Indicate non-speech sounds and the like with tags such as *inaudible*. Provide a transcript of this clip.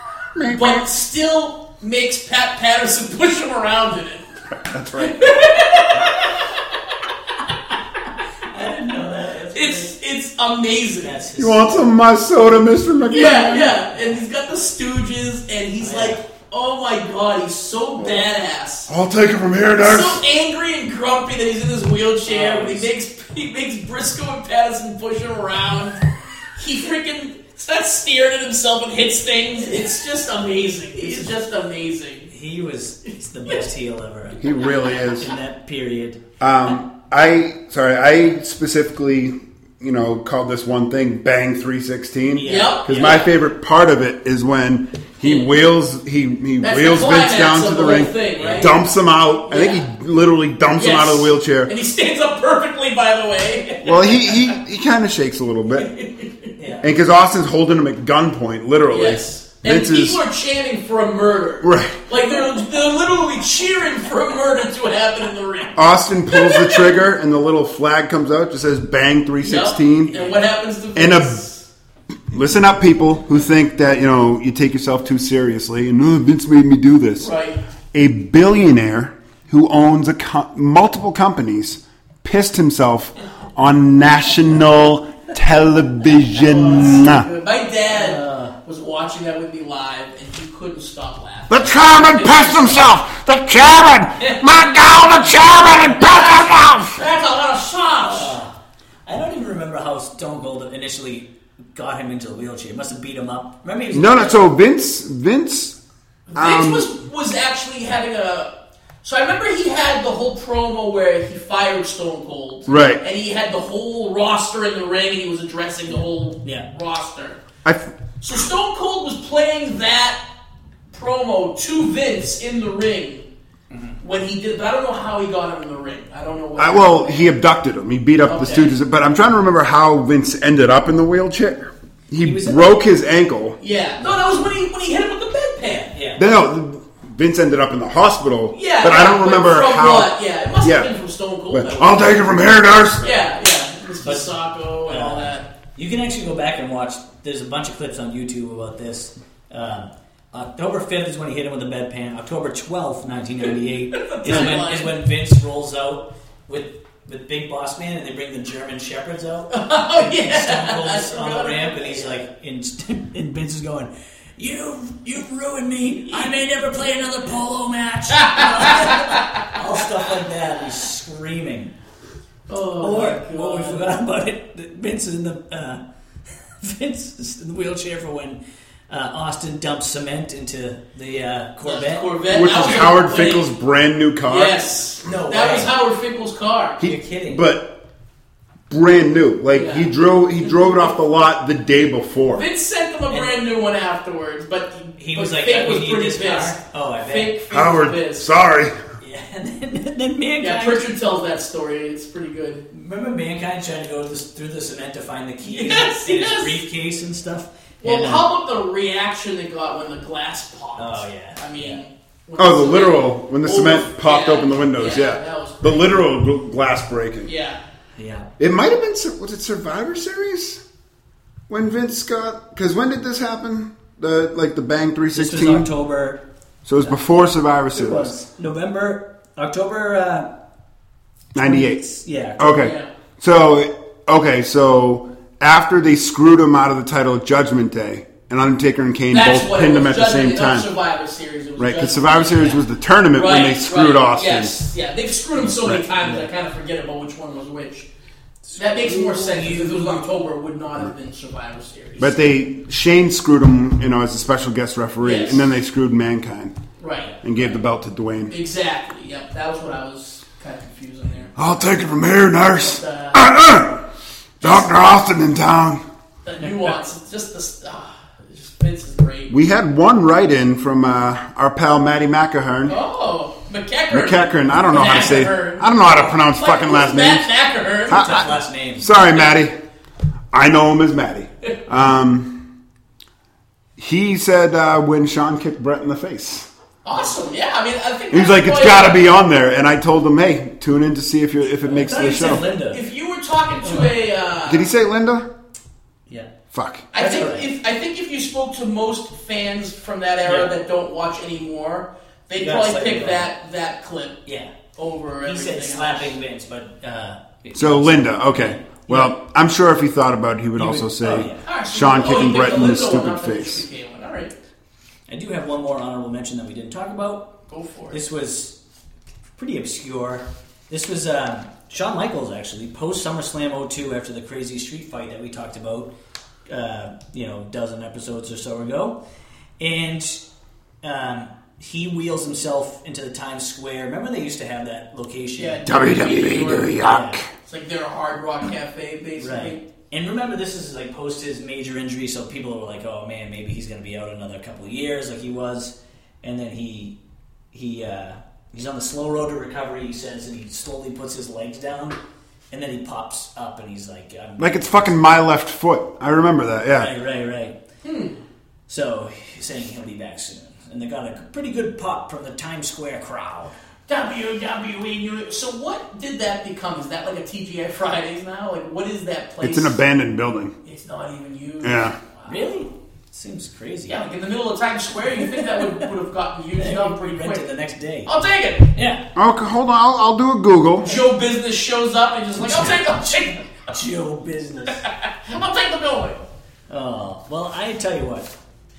but still makes Pat Patterson *laughs* push him around in it. That's *laughs* right. It's it's amazing. That's his you want some of my soda, Mister McMahon? yeah, yeah, and he's got the Stooges, and he's like, Oh my god, he's so badass. I'll take it from here, He's nurse. so angry and grumpy that he's in his wheelchair Oh, when he makes he makes Briscoe and Patterson push him around. He freaking starts staring at himself and hits things. It's just amazing. He's just amazing. He was it's the best heel ever he really is. in that period. Um, I sorry, I specifically, you know, called this one thing "Bang 316" Yeah. because Yep. my favorite part of it is when he wheels he he That's the wheels Vince climax down of to the the whole ring, thing, right? dumps him out. I Yeah. think he literally dumps him out of the Yes. And wheelchair. he stands up perfectly, by the way. Well, he he, he kind of shakes a little *laughs* bit, Yeah. and because Austin's holding him at gunpoint, literally. Yes. And Vince is people are chanting for a murder. Right. Like they're, they're literally cheering for a murder to happen in the ring. Austin pulls the trigger, and the little flag comes out. Just says "Bang 316." Yep. And what happens to And a- Vince? Listen up, people who think that you know you take yourself too seriously, and oh, Vince made me do this. right. A billionaire who owns a co- multiple companies pissed himself on national television. The My Uh. dad was watching that with me live, and he couldn't stop laughing. chairman pissed himself. The chairman, my God, the chairman had pissed himself. That's a lot of sauce. I don't even remember how Stone Cold initially got him into the wheelchair. Must have beat him up. Remember he was No, no. So Vince, Vince, Vince um, was was actually having a. So I remember he had the whole promo where he fired Stone Cold, Right. And he had the whole roster in the ring, and he was addressing the whole Yeah. roster. I f- So Stone Cold was playing that promo to Vince in the ring Mm-hmm. when he did. But I don't know how he got him in the ring. I don't know. What I, well, he abducted him. He beat up the Okay. Stooges. But I'm trying to remember how Vince ended up in the wheelchair. He, was in- broke his ankle. yeah. No, that was when he when he hit him with the bedpan. Yeah. No, Vince ended up in the hospital. Yeah, but I don't but remember from how. What? Yeah, it must Yeah. have been from Stone Cold. But though. I'll take it from here, nurse. yeah, yeah, Mr. Sacco and all that. You can actually go back and watch. There's a bunch of clips on YouTube about this. Um, October 5th is when he hit him with the bedpan. October 12th, *laughs* 1998, is, when, is when Vince rolls out with with Big Boss Man, and they bring the German shepherds out. Oh yeah, *laughs* Stone Cold's I on the forgot. ramp, and he's like, and, *laughs* and Vince is going, "You, you've ruined me. I may never play another *laughs* polo match." All stuff like that. He's screaming. Oh, Or my God. what we forgot about it, that Vince is in the uh, *laughs* Vince is in the wheelchair for when uh, Austin dumps cement into the uh, Corvette. Corvette, Which that is was Howard a- Finkel's brand new car. Yes, No that way. was Howard Finkel's car. He- You're kidding. But brand new. Like Yeah. he drove. He drove it off the lot the day before. Vince sent them a brand new one afterwards, but He but was like, Fink "I- we was need pretty this car." pissed. Oh, I bet. Fink, Fink Howard, was pissed. sorry. Yeah, *laughs* and then, and then mankind. Yeah, Pritchard tells that story. It's pretty good. remember mankind trying to go to this, through the cement to find the keys Yes, in his yes. briefcase and stuff. Well, And, uh, how about the reaction they got when the glass popped? Oh, yeah. I mean, when Oh, the cement- literal when the Oh, cement popped yeah, open the windows. Yeah, that was the literal gl- glass breaking. yeah. yeah, It might have been Sur- was it Survivor Series when Vince got because when did this happen? The like the Bang three this was sixteen. So October. it was before Survivor Series. November, October. Uh, Ninety eight. yeah, Okay. Yeah. So okay. So after they screwed him out of the title at Judgment Day, and Undertaker and Kane That's both what pinned it him was. at the same Judgment- not time, Survivor Series, it was right? Because Judgment Survivor Day, Series yeah. was the tournament right, when they screwed right, Austin. Yes, yeah, they've screwed him so many times I kind of forget about which one was which. That makes more sense because if it was October, it would not have been Survivor Series. But they Shane screwed him, you know, as a special guest referee, Yes. and then they screwed Mankind right, and gave the belt to Dwayne. exactly. Yep, that was what I was kind of confused on there. I'll take it from here, nurse. Uh, Uh-uh. Doctor Austin in town. the nuance, just the stuff. Vince is great. We had one write-in from uh, our pal Matty McAhern. Oh, McEachern. McEachern, I don't know how to say. McEachern. I don't know how to pronounce Like, fucking last who's names. Matt McEachern. tough last name. Ah, Sorry, Matty. I know him as Matty. Um, he said uh, when Sean kicked Brett in the face. Awesome. Yeah, I mean, I think He was that's like, "It's why- got to be on there," and I told him, "Hey, tune in to see if you if it I makes thought the you said show." Linda. If you were talking to a, uh, Did he say Linda? Yeah. Fuck. I That's think correct. if I think if you spoke to most fans from that era Yeah. that don't watch anymore, they'd Yeah, probably it's like pick a- that that clip Yeah. over He everything. said slapping Vince, but uh, So Linda, okay. Well, I'm sure if he thought about it, he would also would- say oh, yeah. All right, so- Sean oh, you kicking picked Brett in the Linda one, stupid not the face. Shuriken one. All right. I do have one more honorable mention that we didn't talk about. Go for it. This was pretty obscure. This was uh, Shawn Michaels actually post SummerSlam 02 after the crazy street fight that we talked about, uh, you know, a dozen episodes or so ago, and um, he wheels himself into the Times Square. Remember they used to have that location. Yeah. WWE New York. Yeah. It's like they're a hard rock cafe, basically. Right. And remember, this is like post his major injury, so people were like, "Oh man, maybe he's going to be out another couple of years," like he was. And then he he uh, he's on the slow road to recovery. He says, and he slowly puts his legs down, and then he pops up, and he's like, I'm, Like it's fucking my left foot. I remember that. Yeah. "Right, right, right." Hmm. So he's saying he'll be back soon, and they got a pretty good pop from the Times Square crowd. WWE. E, New- So what did that become? Is that like a TGI Fridays now? Like what is that place? It's an abandoned building. It's not even used. Yeah. Really? Seems crazy. Yeah, like in the middle of Times Square, you think that would, would have gotten used up we pretty rented quick. the Oh. next day. I'll take it. Yeah. Okay, hold on. I'll, I'll do a Google. Joe Business shows up and just like, I'll take, I'll take, Joe business. I'll take the building. *laughs* Oh well, I tell you what.